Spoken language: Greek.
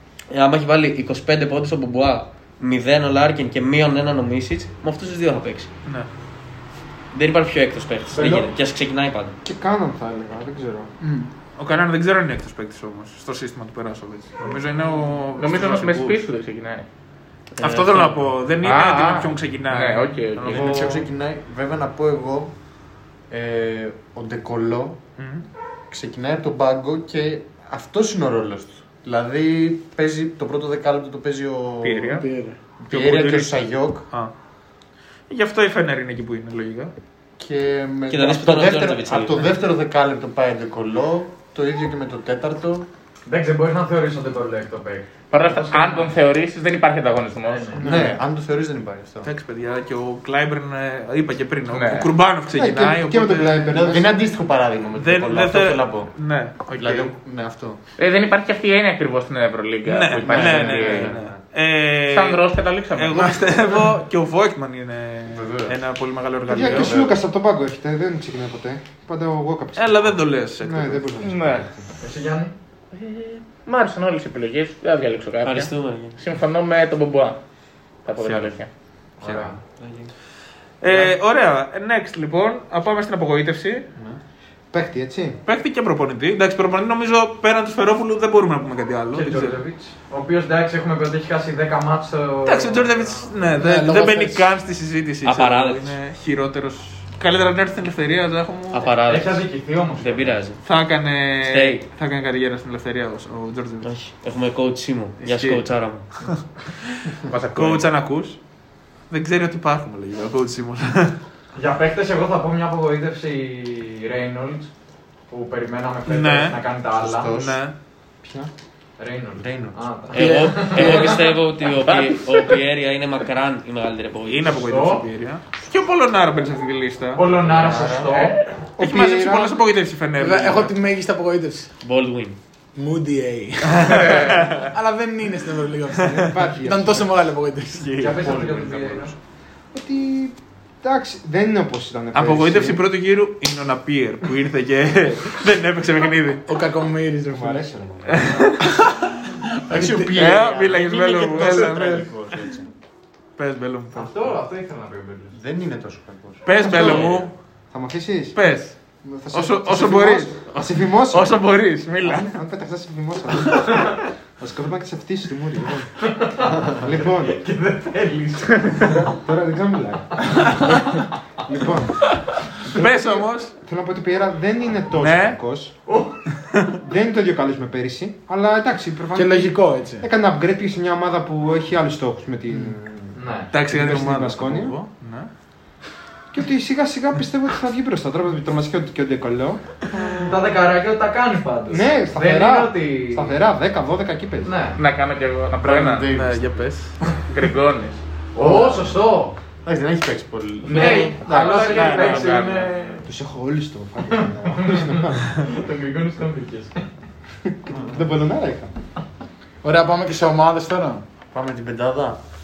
άμα έχει βάλει 25 πόντου ο Μπομπουά, 0 ο Λάρκιν και μείον έναν ο Μίσιτ, με αυτού του δύο θα παίξει. Ναι. Δεν υπάρχει πιο έκτο παίχτη. Δεν Θέλω- γίνεται. Και α ξεκινάει πάντα. Και κάναν θα έλεγα, δεν ξέρω. Ο Κανάν δεν ξέρω αν είναι έκτο παίκτη όμω στο σύστημα του Περάσοβιτ. Νομίζω είναι ο. Νομίζω στους ένα βασικούς. μεσπίση που δεν ξεκινάει. Ε, Αυτό θέλω να πω. Δεν είναι ότι με ποιον ξεκινάει. Ναι, οκ, οκ. Θέλω να Εγώ... πω- Ποιο ξεκινάει, βέβαια να πω εγώ, ε, ο Ντεκολό ξεκινάει από τον πάγκο και αυτό είναι ο ρόλο του. Δηλαδή παίζει το πρώτο δεκάλεπτο το παίζει ο Πιέρια. Πιέρια. Και ο Πιέρια και ο Κουντουρίτης. Σαγιόκ. Γι' αυτό η Φένερ είναι εκεί που είναι, λογικά. Και, με... Και τα δεις από, το ναι. πιθανόν δεύτερο, Τζόρτζεβιτς από το είναι. δεύτερο δεκάλεπτο πάει ο Ντεκολό, το ίδιο και με το τέταρτο. Εντάξει, δεν μπορεί να θεωρήσει ότι το λέει το παίκτη. Παρ' όλα αυτά, αν τον θεωρήσει, δεν υπάρχει ανταγωνισμό. Ναι, αν το θεωρεί δεν υπάρχει αυτό. Εντάξει, παιδιά, και ο Κλάιμπερν, ε, είπα και πριν, ο- Ναι. ο Κουρμπάνοφ ξεκινάει. Ναι, και- και με τον Κλάιμπερν. οπότε- Είναι αντίστοιχο παράδειγμα με τον Δεν- Ντεκολό, δεν αυτό θε- θέλω να πω. Ναι, οκ. Δηλαδή, ναι, αυτό. Ε, δεν υπάρχει και αυτή η έννοια ακριβώ στην Ευρωλίγκα. Ναι, που υπάρχει ναι, στην ναι, NBA. ναι, ναι. Ε, Σαν ροζ καταλήξαμε. Εγώ πιστεύω και ο Βόικμαν είναι ένα πολύ μεγάλο Παιδιά, και ο εργαλείο. Σλούκα από τον πάγκο έχετε, δεν ξεκινάει ποτέ. Πάντα ο Γόκαπ. Έλα, δεν το λε. Ναι, δεν μπορεί να το Ναι. Εσύ Γιάννη. ε, Μ' άρεσαν όλε οι επιλογέ. Δεν θα διαλέξω κάποια. Ευχαριστούμε, Γιάννη. Συμφωνώ με τον Μπομποά. Θα πω την αλήθεια. Ωραία. Ε, ωραία, next λοιπόν, να πάμε στην απογοήτευση. Ναι. Παίχτη, έτσι. Παίχτη και προπονητή. Εντάξει, προπονητή νομίζω πέραν του Σφερόπουλου δεν μπορούμε να πούμε κάτι άλλο. Και δεν ξέρω. Τζόρτεβιτ. Ο οποίο εντάξει, έχουμε πει ότι έχει χάσει 10 μάτς στο. Εντάξει, ο Τζόρτεβιτ Ε, ναι, δεν, δεν μπαίνει καν στη συζήτηση. ξέρω, Απαράδεκτος. Είναι χειρότερο. Καλύτερα να έρθει στην ελευθερία, Ζάχο μου. Απαράδεκτο. Έχει αδικηθεί όμω. Δεν πειράζει. Θα έκανε, Stay. θα έκανε καριέρα στην ελευθερία ο, ο Τζόρτεβιτ. Όχι. Έχουμε coach μου. Γεια σου, Ισχύει. κοουτσάρα μου. Coach, αν ακού. Δεν ξέρει ότι υπάρχουμε, λέγεται. Ο coach Σίμον. Για παίχτες εγώ θα πω μια απογοήτευση Reynolds που περιμέναμε φέτος Ναι. να κάνει τα άλλα. Σωστός. Ναι. Ποια? Reynolds. Reynolds. Α, τα- Εγώ, εγώ πιστεύω ότι ο, Πι, ο Πιέρια είναι μακράν η μεγαλύτερη απογοήτευση. Είναι απογοήτευση η Πιέρια. Και ο Πολωνάρα μπαίνει σε αυτή τη λίστα. Πολωνάρα, σωστό. Έχει μαζέψει Πιέρα- πολλέ απογοητεύσει φαίνεται. Βέβαια, έχω τη μέγιστη απογοήτευση. Baldwin. Moody A. Αλλά δεν είναι στην Ευρωλίγα αυτή τη στιγμή. Υπάρχει. Ήταν τόσο μεγάλη απογοήτευση. Για πες αυτό για τον Πιέρα. Ότι. Εντάξει, δεν είναι όπω ήταν. πέρυσι. Απογοήτευση πρώτου γύρου είναι ο Ναπίερ που ήρθε και δεν έπαιξε παιχνίδι. Ο κακομοίρης ρε Μου φίλε. αρέσει. ρε. Εντάξει, ο Ε, Πιέρια μίλαγε μπέλο είναι μου. και τόσο Έλα, ναι. τραγικός, έτσι. Πε μπέλο μου. Αυτό, αυτό ήθελα να πει ο Μπέλος. Δεν είναι τόσο κακό. Πε μπέλο μου. Θα μου αφήσει. Πε. Όσο- όσο μπορείς. Θα σε φημώσω. Όσο μπορεί, μίλα. Αν- Αν πεταχτά, σε φημώσω. Ο σκοπό να σε φτύσει τη μούρη. λοιπόν. Λοιπόν. Και δεν θέλει. Τώρα δεν ξέρω να μιλάω. Λοιπόν, Πε όμω. θέλω να πω ότι η Πιέρα δεν είναι τόσο Ναι. κακό. Δεν είναι το ίδιο καλό με πέρυσι. Αλλά εντάξει, Και προφανώ. λογικό έτσι. Έκανε upgrade πήγε σε μια ομάδα που έχει άλλου στόχου με την Ναι. Εντάξει, για την Στην ομάδα. Βασκόνια. θα το πω, ναι. Και ότι σιγά σιγά πιστεύω ότι θα βγει μπροστά. Τώρα με το Μασικέ και ο Ντεκολό. Τα δεκαράκια τα κάνει πάντως. Ναι, Δεν είναι σταθερά. ότι... Σταθερά, 10-12 εκεί παίζει. Ναι. Να κάνω κι εγώ. Να πω ένα. Ναι, για πε. Γκριγκόνη. Ω, σωστό. Εντάξει, δεν έχει παίξει πολύ. Ναι, αλλά εντάξει, έχει ναι, ναι, παίξει ναι. είναι... Του έχω όλου στο φάκι. Τον Γκριγκόνη στον βρήκες. Δεν μπορώ να είχα. Ωραία, πάμε και σε ομάδες τώρα. Πάμε την πεντάδα.